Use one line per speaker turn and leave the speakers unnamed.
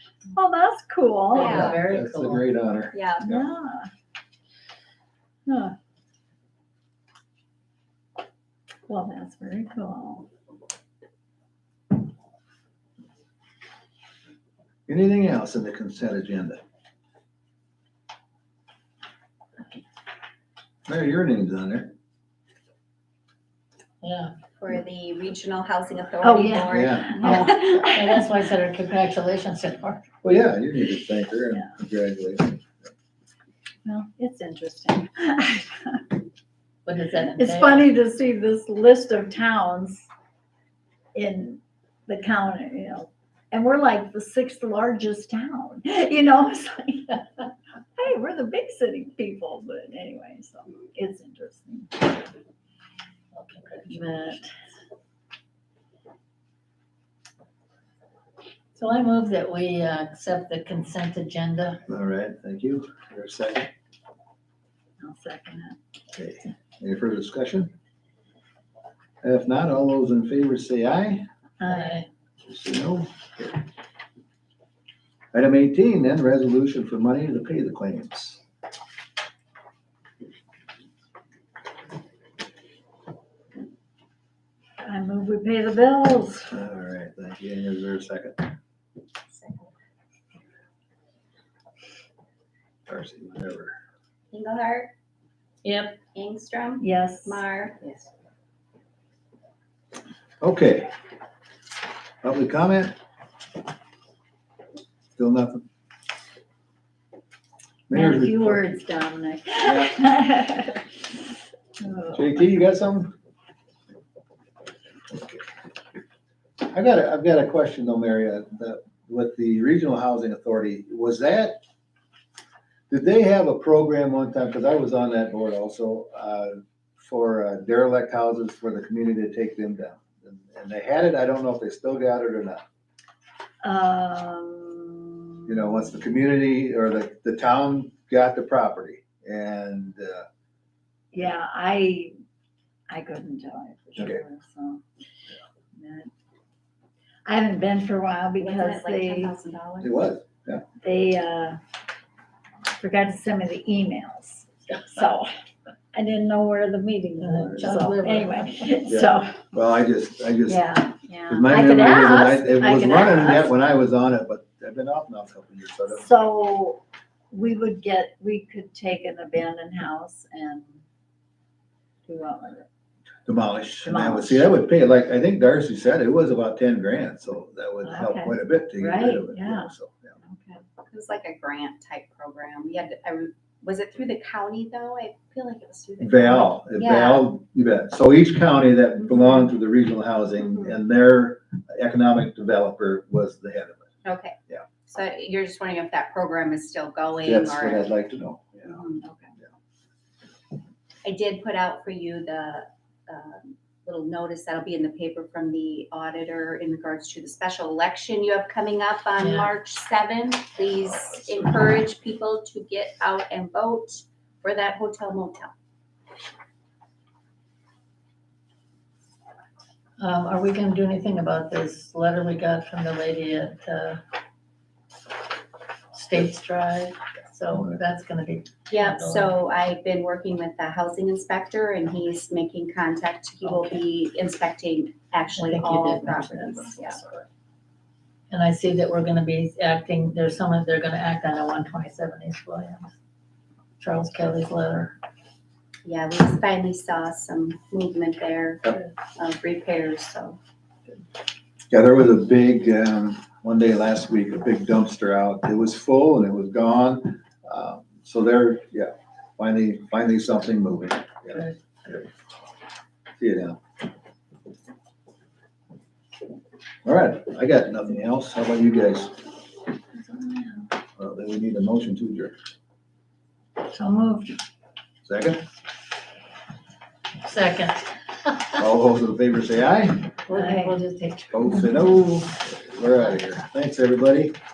Oh, that's cool.
Yeah.
very
That's a
cool.
great honor.
yeah.
Yeah. Huh. Well, that's very cool.
Anything else in the consent agenda? Mayor, your name's on there.
Yeah,
For the Regional Housing
Oh,
Authority
yeah.
Board.
Yeah.
and that's why I said our congratulations to her.
Well, Oh, yeah, you need to thank her and
Yeah.
congratulate her.
Well, it's interesting.
What does that
It's
entail?
funny to see this list of towns in the county, you know, and we're like the sixth largest town, you know, it's like, hey, we're the big city people, but anyway, so it's interesting.
Well, congratulations.
But
So I move that we uh, accept the consent agenda.
All right, thank you. Your second.
I'll second it.
Okay. Any further discussion? If not, all those in favor say aye.
Uh,
Those Say no. Item eighteen, then, resolution for money to pay the claims.
I move we pay the bills.
All right, thank you. And is there a second? Darcy, whatever.
Engelhardt,
Yep.
Ingstrom,
Yes.
Mar.
Yes.
Okay. Public comment? Still nothing?
And
Mayor's
a few
report.
words, Dominic. Oh.
JT, you got something? I got a, I've got a question though, Mary, uh, the- with the Regional Housing Authority, was that, did they have a program one time, because I was on that board also, uh, for uh, derelict houses for the community to take them down? And- And they had it, I don't know if they still got it or not,
Um,
you know, once the community or the, the town got the property and, uh,
Yeah, I, I couldn't tell you for
Okay.
sure, so. That- I haven't been for a while
Wasn't
because
it like
they,
$10,000?
it was,
they, uh, forgot to send me the emails, so I didn't know where the meeting was,
Uh,
so
John
anyway,
Yeah.
so,
well, I just, I just
yeah, yeah.
Cause my
I could
memory is, and I,
ask,
it
I
was
could
running
ask.
yet when I was on it, but I've been off now a couple of years, so I don't.
So we would get, we could take an abandoned house and do what with it.
Demolish, and that would, see, that would pay, like, I think Darcy said, it was about ten grand, so that would help
Okay.
quite a bit to get rid of
Right,
it,
yeah.
yeah, so, yeah.
Okay.
It was like a grant type program. We had, to- I, re- was it through the county though? I feel like it was through the. county.
Val,
Yeah.
Val, you bet, so each county
Mm-hmm.
that belonged to the regional housing
Mhm.
and their economic developer was the head of it.
Okay.
Yeah.
So you're just wondering if that program is still going
That's what I'd
or?
like to know, yeah.
Um,
Mhm.
Okay.
I did put out for you the um, little notice that'll be in the paper from the auditor in regards to the special election you have coming up on
Yeah.
March seventh. Please encourage people to get out and vote for that hotel motel.
Um, Are we going to do anything about this letter we got from the lady at uh, States Drive? So that's going to be,
Yep, so I've been working with the housing inspector and he's making contact. He will be inspecting
I
actually
think you
all
did mention
properties, yeah.
that. And I see that we're going to be acting, there's someone, they're going to act on a 127 East Williams, Charles Kelly's letter.
Yeah, we finally saw some movement there of repairs, so.
Yeah, there was a big, um, one day last week, a big dumpster out. It was full and it was gone. Um, So there, yeah, finally, finally something moving. Yeah.
Good.
Yeah. See you now. All right, I got nothing else. How about you guys? Well, then we need a motion to adjourn.
So moved.
Second,
Second.
all those in favor say aye.
We'll we'll just take.
Opposed say no. We're out of here. Thanks, everybody.